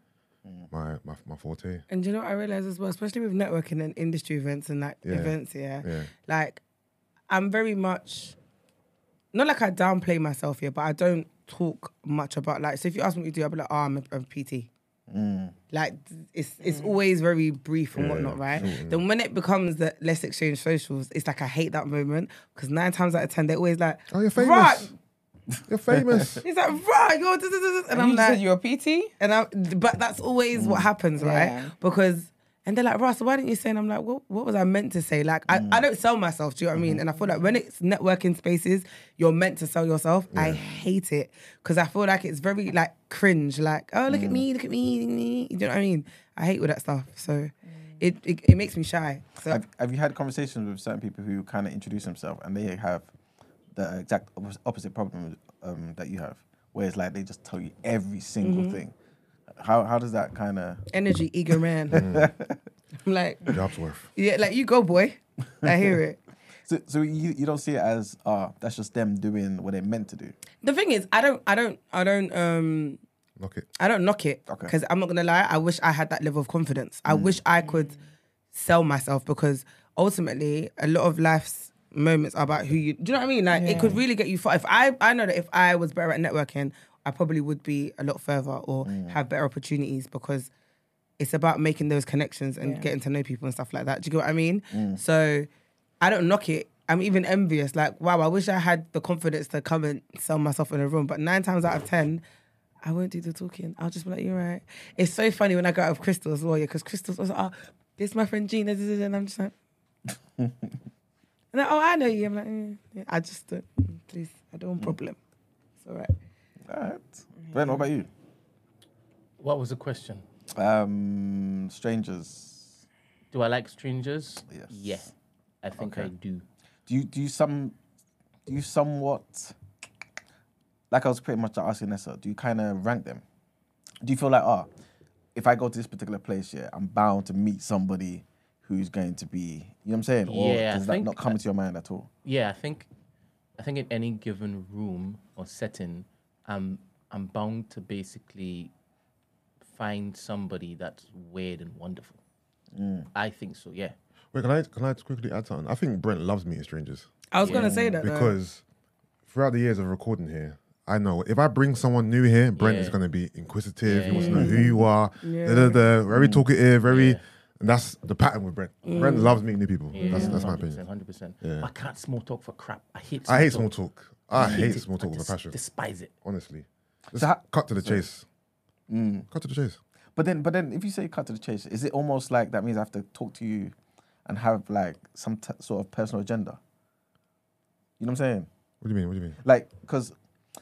my my, my forte. And do you know what I realize as well, especially with networking and industry events and like Yeah. events, yeah, Yeah, Like, I'm very much not like I downplay myself here, but I don't talk much about like. So if you ask me what you do, I'll be like, oh, I'm a, I'm PT. Like it's it's always very brief and whatnot, right? Then when it becomes the let's exchange socials, it's like I hate that moment because nine times out of ten they're always like, Oh, you're famous. Right. You're famous. It's like, right, you're, da- da- da- da," and I'm You like, said you're a PT? and I, but that's always what happens, right? Yeah. Because and they're like, Russ, why didn't you say? And I'm like, well, what was I meant to say? Like, I, I don't sell myself. Do you know what I mean? And I feel like when it's networking spaces, you're meant to sell yourself. I hate it because I feel like it's very like cringe. Like, oh, look at me, look at me. look at me. You know what I mean? I hate all that stuff. So it, it it makes me shy. So Have, have you had conversations with certain people who kind of introduce themselves and they have the exact oppos- opposite problem um, that you have, where it's like they just tell you every single thing? How how does that kind of energy, ego man. I'm like, Job's worth. yeah, like you go, boy. I hear it. so, so you, you don't see it as uh that's just them doing what they're meant to do. The thing is, I don't, I don't, I don't. um Knock it. I don't knock it Okay. because I'm not gonna lie. I wish I had that level of confidence. I wish I could sell myself because ultimately, a lot of life's moments are about who you. Do you know what I mean? Like it could really get you far. If I, I know that if I was better at networking, I probably would be a lot further or have better opportunities because it's about making those connections and getting to know people and stuff like that. Do you get what I mean? Mm. So I don't knock it. I'm even envious. Like, wow, I wish I had the confidence to come and sell myself in a room. But nine times out of ten, I won't do the talking. I'll just be like, you're right. It's so funny when I go out with Crystal as well, yeah, because Crystal's also, oh, this my friend Gina, da, da, da," and I'm just like, and like, oh, I know you. I'm like, "Mm, yeah." I just don't, mm, please, I don't want problem. It's all right. All right, Ben, what about you? What was the question? Um, strangers. Do I like strangers? Yes. Yeah, I think I do. Do you do you some do you somewhat like I was pretty much asking Nessa, do you kind of rank them? Do you feel like ah, if I go to this particular place, yeah, I'm bound to meet somebody who's going to be, you know what I'm saying? Or Yeah, I does that think not come into your mind at all? Yeah, I think, I think in any given room or setting, I'm I'm bound to basically find somebody that's weird and wonderful. Mm. I think so. Yeah. Wait, can I can I quickly add something? I think Brent loves meeting strangers I was gonna say that uh, though. because throughout the years of recording here, I know if I bring someone new here, Brent is Yeah. going to be inquisitive. He wants to know who you are. Da, da, da, very talkative. Very. And that's the pattern with Brent. Brent loves meeting new people. That's that's my opinion. Hundred percent. I can't small talk for crap. I hate. Small I hate talk. small talk. I hate it. small talk I with a des- passion. Despise it. Honestly, just So ha- cut to the chase. Cut to the chase. But then, but then, if you say cut to the chase, is it almost like that means I have to talk to you and have like some t- sort of personal agenda? You know what I'm saying? What do you mean? What do you mean? Like, because,